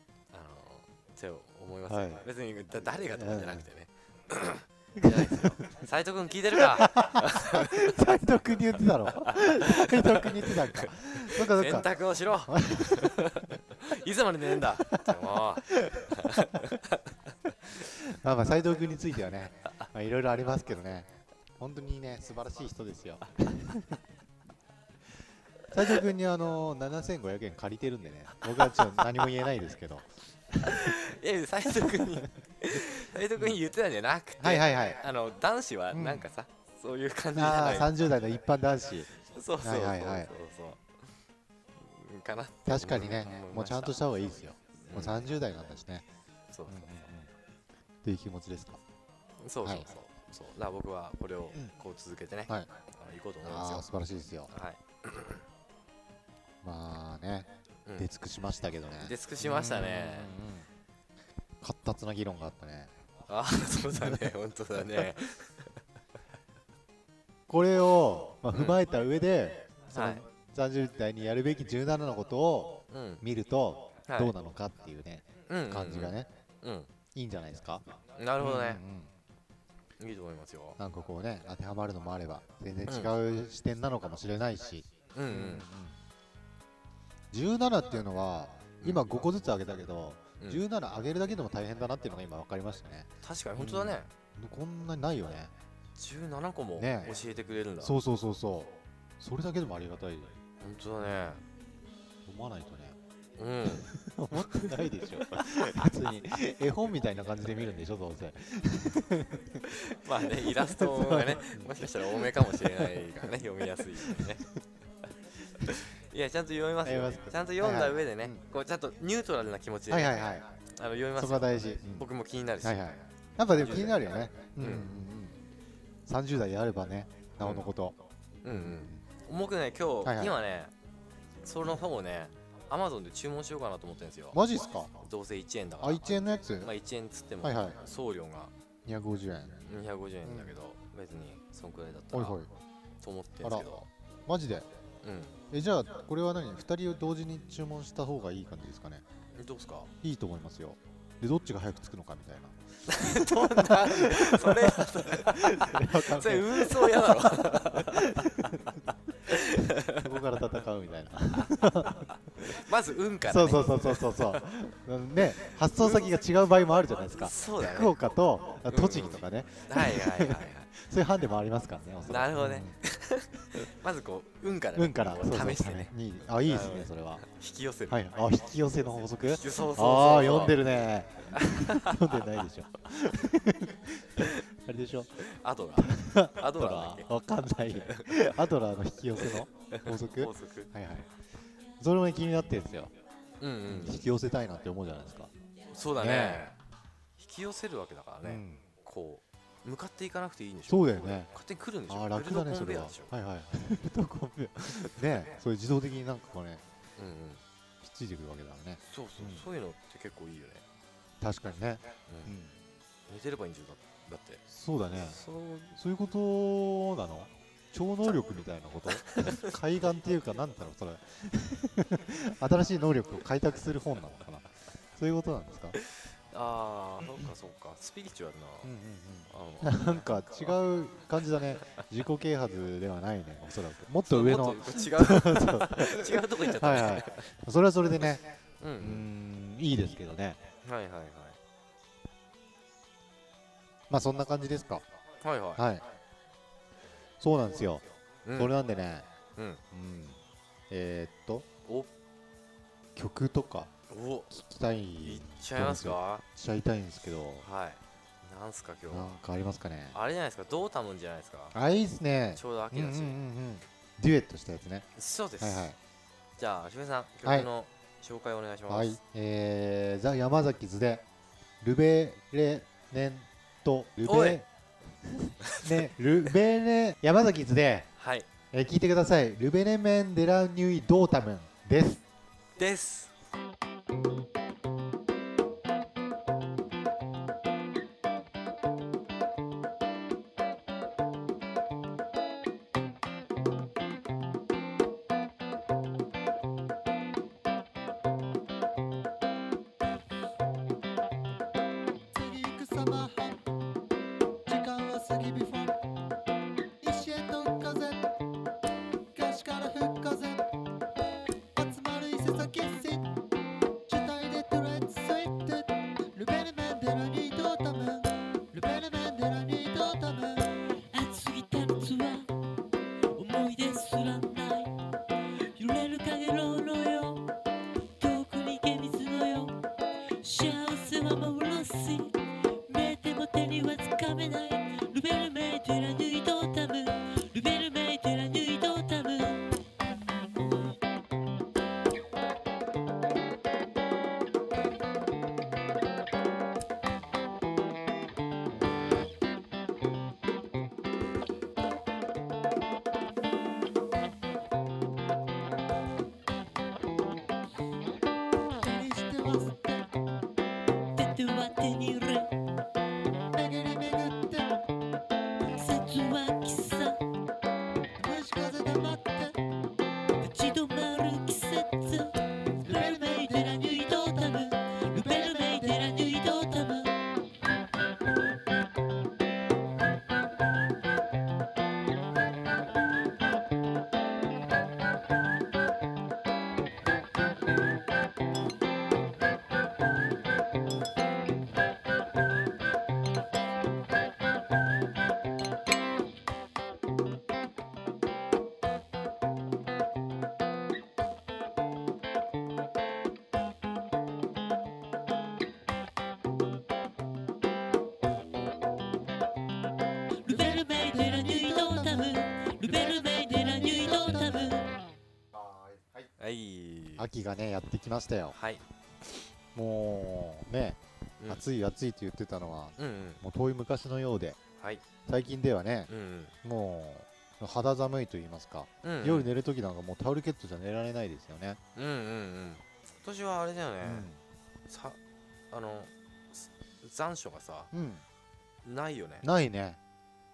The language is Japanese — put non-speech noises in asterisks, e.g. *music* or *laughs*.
あのそう思いますよ、はい別にだ誰がとかじゃなくてね、じゃないですよ斉藤君聞いてる *laughs* か斉藤君に言ってたろ斉藤君に言ってたんかそっかそっ洗か濯をし *laughs* ろいつまで寝るんだもうまあまあ斉藤君についてはねまあいろいろありますけどね本当にね素晴らしい人ですよ斉藤君にあの7500円借りてるんでね僕はちょっと何も言えないですけどえ斉藤君に斉藤君に言ってたんじゃなくて、はいはいはいあの男子はなんかさ、そういう感じじゃあないあ30代の一般男子そうそうそうそうそう、はいはいはいかなって確かにね思いまし、たもうちゃんとした方がいいですよ。もう30代なんだしね。そうそうっていう気持ちですか。そうそうはそういそうだから僕はこれをこう続けてね、はい。あの行こうと思いああ、ます素晴らしいですよ。よはい、まあね、うん出尽くしましたけどね。出尽くしましたねうんうんうん。活発な議論があったね。ああそうだ *laughs* ね本当だねこれを、まあ、踏まえた上で、そはのい30代にやるべき17のことをうん見るとはいどうなのかっていうね、うん感じがね、うんいいんじゃないですか。うんなるほどねうん、うんうんいいと思いますよなんかこうね、当てはまるのもあれば、全然うん違う視点なのかもしれないし、うんううんん17っていうのは、うん今5個ずつ上げたけど、うん17上げるだけでも大変だなっていうのが今分かりましたね。確かに本当だね、こんなにないよね。 17個もね教えてくれるんだ、そうそうそうそう。それだけでもありがたい。本当だね思わないとね。うん思ってないでしょ。別に絵本みたいな感じで見るんでしょ、どうせ。まあねイラストが *laughs* ねもしかしたら多めかもしれないからね読みやすいように *laughs* ねいやちゃんと読みますよ読みますちゃんと読んだ上でね、はいはいこうちゃんとニュートラルな気持ちで、はいはいはい。あの読みまそすこよは大事。うん僕も気になるし、はいはい。やっぱでも気になるよね。うんうんうん。30代であればね、なおのこと。うんうん僕ね今日、はいはい今ねその本をねアマゾンで注文しようかなと思ってるんですよマジっすかどうせ1円だかあ、ら1円のやつまあ1円っつっても、はいはい送料が ?250 円。 250円だけど、別にそんくらいだったおいらおい。と思ってるんですけどマジでうえ、じゃあ、これは何 ?2 人を同時に注文した方がいい感じですかねんどうすかいいと思いますよ。で、どっちが早く着くのかみたいな。どんなそれ *laughs* それ運送屋だろそこから戦うみたいな。まず運から、ね、そうそうそうそうそうそう。ね、発送先が違う場合もあるじゃないですか。そうだね福岡とあ栃木とかね、はいはいはいはいそういうハンデもありますからねおそらく。なるほど *laughs* ねまずこう運から、ね、うんからこう試してね。にあいいですねそれは。引き寄せる、はい。あ引き寄せの法則。そうそうそうそうああ読んでるね。読んでないで *laughs* しょ。あれでしょ。ア *laughs* ドラーアアドラーだっけわかんない。アドラーの引き寄せの法則。法は則いはい。それも気になってるんですよ。うんう引んき寄せたいなって思うじゃないですか。そうだねね引き寄せるわけだからね、うんこう向かっていかなくていいんでしょそうだよね勝手に来るんでしょああ楽だねベルトコンそベれヤーはでしょ。はいはい。とコンペね *laughs* え、それ自動的になんかこうね、うんうんひっついてくるわけだからね。そうそう、うんそういうのって結構いいよね、確かにね。ううんん。寝てればいいんじゃんだだってそうだね。そうそういうことなの超能力みたいなこと *laughs* 海岸っていうか、なんだろう、それ *laughs* 新しい能力を開拓する本なのかなそういうことなんですか、ああ、そっかそっか、スピリチュアルな。あのなんか違う感じだね、自己啓発ではないね、おそらく。もっと上のも、っと違う、 *laughs* そう違うとこ行っちゃったはね。いはい、それはそれでね、うんうーん、いいですけどね、うん、はいはいはい。まあそんな感じですか、はいははい、そうなんですよ、い。うんそれなんでね、うん、うん、えーっと、お、曲とかお、聞きたいいっちゃいますか。はしちゃいたいんですけど、い。なんすか今なん日。かありますかね。あれじゃないですか、どうたむんじゃないですか。あ、いいですねち。ょうどうん秋うんうだんうし。ん。デュエットしたやつね。そうです。はいはい。じゃあ、しめさん、は曲いの紹介お願いします。はい、えー、ザ・山崎図で、ルベレネント、ルおいベ、ね、ルベレ、山崎図で、はい。えー、聞いてください。ルベレメン・デラ・ニュイ・ドータムンです。です。次行くサマーハン時間は過ぎビフォー石へと風昔から復風集まる伊勢崎市主体でわきさし風黙って立ち止まる季節ルベルメイデラニュイトータムルベルメイデラニュイトータムルベルメイデラニュイトータムルベルメイデラニュイトータムはい秋がねやってきましたよはいもうね、うん暑い暑いって言ってたのはうんうんもう遠い昔のようではい最近ではねうんもう肌寒いと言いますか、うんうん夜寝るときなんかもうタオルケットじゃ寝られないですよね、うんうんうん今年はあれだよね、さあのす残暑がさうん、うん、ないよねないね